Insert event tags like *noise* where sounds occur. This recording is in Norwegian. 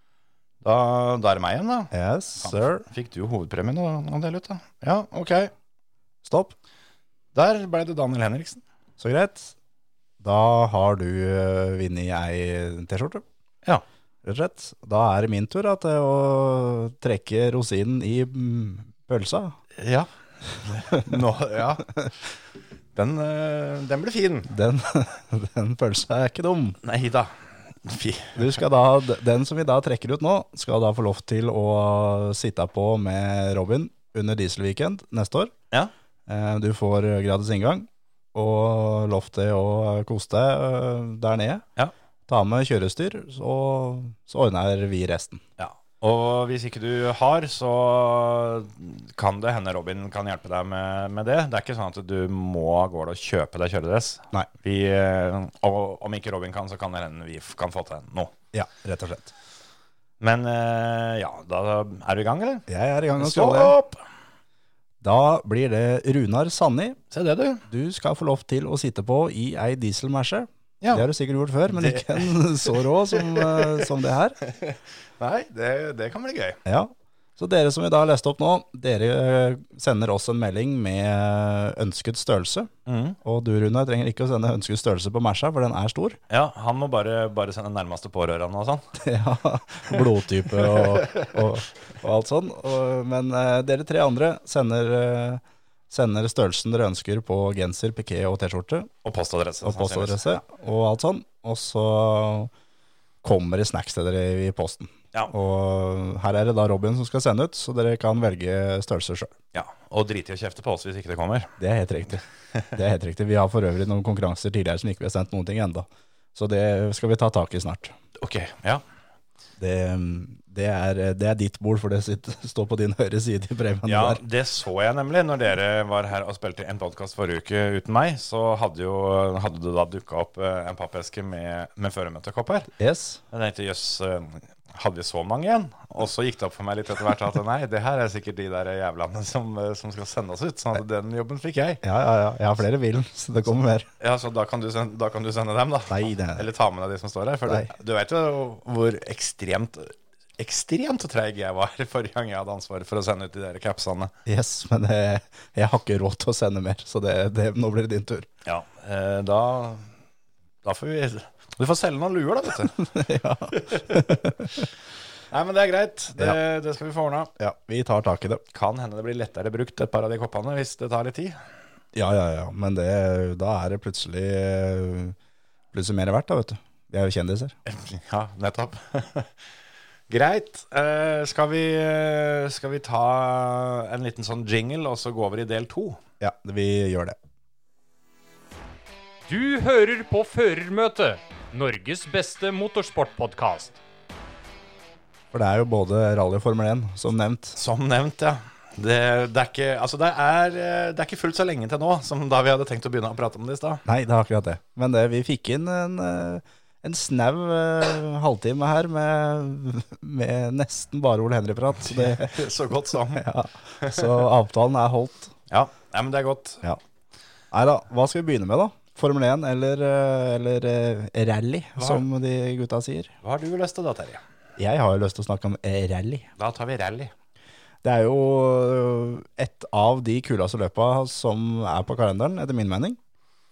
Da, da er det meg igjen, da. Yes, sir. Fikk du hovedpremien å å dele ut, da? Ja, ok. Stopp. Der ble det Daniel Henriksen. Så greit. Da har du eh, vunnet ei T-skjorte. Ja. Rett og slett. Da er det min tur da, til å trekke rosinen i mm, pølsa. Ja. *laughs* Nå, ja. Den, eh, den ble fin. Den, *laughs* den pølsa er ikke dum. Nei da. Fi. Du skal da, den som vi da trekker ut nå, skal da få lov til å sitte på med Robin under Dieselweekend neste år. Ja. Eh, Du får gratis inngang og lov til å kose deg eh, der nede. Ja. Ta med kjørestyr, så, så ordner vi resten. Ja. Og hvis ikke du har, så kan det hende Robin kan hjelpe deg med, med det. Det er ikke sånn at du må av gårde og kjøpe deg kjøredress. Nei. Vi, eh, og om ikke Robin kan, så kan det hende vi f- kan få til noe. Ja, rett og slett. Men eh, ja, da er du i gang, eller? Jeg er i gang med å Stå skrolle. opp! Da blir det Runar Sanni. Se det, du. Du skal få lov til å sitte på i ei dieselmerse. Ja. Det har du sikkert gjort før, men Det- ikke en så rå som, eh, som det her. Nei, det, det kan bli gøy. Ja. Så dere som vi da leste opp nå, dere eh, sender oss en melding med eh, ønsket størrelse. Mm. Og du, Runar, trenger ikke å sende ønsket størrelse på Mersa, for den er stor. *laughs* Ja, han må bare, bare sende nærmeste pårørende og sånn. ja, blodtype og, og, og alt sånn. Og, men eh, dere tre andre sender, eh, sender størrelsen dere ønsker på genser, piké og T-skjorte. Og postadresse. Og sannsynligvis. postadresse og alt sånn. Og så kommer det snacks til dere i posten. Ja. Og her er det da Robin som skal sende ut, så dere kan velge størrelse sjøl. ja. Og drite i å kjefte på oss hvis ikke det kommer. Det er helt riktig. Det er helt riktig. Vi har for øvrig noen konkurranser tidligere som ikke vi har sendt noen ting enda. Så det skal vi ta tak i snart. Ok, ja. Det, det, er, det er ditt bord, for det sitter, *laughs* står på din høyre side i premien Ja, der. det så jeg nemlig. Når dere var her og spilte en podkast forrige uke uten meg, så hadde, jo, hadde det da dukka opp eh, en pappeske med, med føremøtekopp her. Yes. Jeg tenkte jøss, eh, hadde vi så mange igjen? Og så gikk det opp for meg litt etter hvert at nei, det her er sikkert de der jævlene som, eh, som skal sende oss ut. Sånn at den jobben fikk jeg. Ja, ja, ja. Jeg har flere vil, så det kommer mer. Ja, Så da kan du sende, da kan du sende dem, da. Nei, det er Eller ta med deg de som står her. For Nei. du, du veit jo hvor ekstremt Ekstremt treig jeg var forrige gang jeg hadde ansvaret for å sende ut de der capsene. Yes, men det, jeg har ikke råd til å sende mer, så det, det, nå blir det din tur. *laughs* Ja, eh, da, da får vi Du får selge noen luer, da, vet du. ja. Nei, men det er greit. Det, det skal vi få ordna. ja, vi tar tak i det. Kan hende det blir lettere brukt et par av de koppene hvis det tar litt tid. Ja, ja, ja. Men det, da er det plutselig, plutselig mer verdt, da, vet du. Vi er jo kjendiser. Ja, nettopp. *laughs* greit. Eh, skal, vi, eh, skal vi ta en liten sånn jingle, og så gå over i del to? Ja, vi gjør det. Du hører på Førermøtet, Norges beste motorsportpodkast. For det er jo både rally og Formel 1, som nevnt. Som nevnt, ja. Det, det, er ikke, altså det, er, eh, det er ikke fullt så lenge til nå som da vi hadde tenkt å begynne å prate om det i stad. Nei, det er akkurat det. Men det, vi fikk inn en, eh, en snau eh, halvtime her med, med nesten bare Ole Henry-prat. Så, det- *laughs* Så godt som. ja. så avtalen er holdt. Ja, Nei, men det er godt. Ja. Nei da, hva skal vi begynne med, da? Formel 1 eller, eh, eller eh, rally, som de gutta sier. Hva har du lyst til da, Terje? Jeg har jo lyst til å snakke om eh, rally. Da tar vi rally. Det er jo eh, et av de kuleste løpa som er på kalenderen, etter min mening.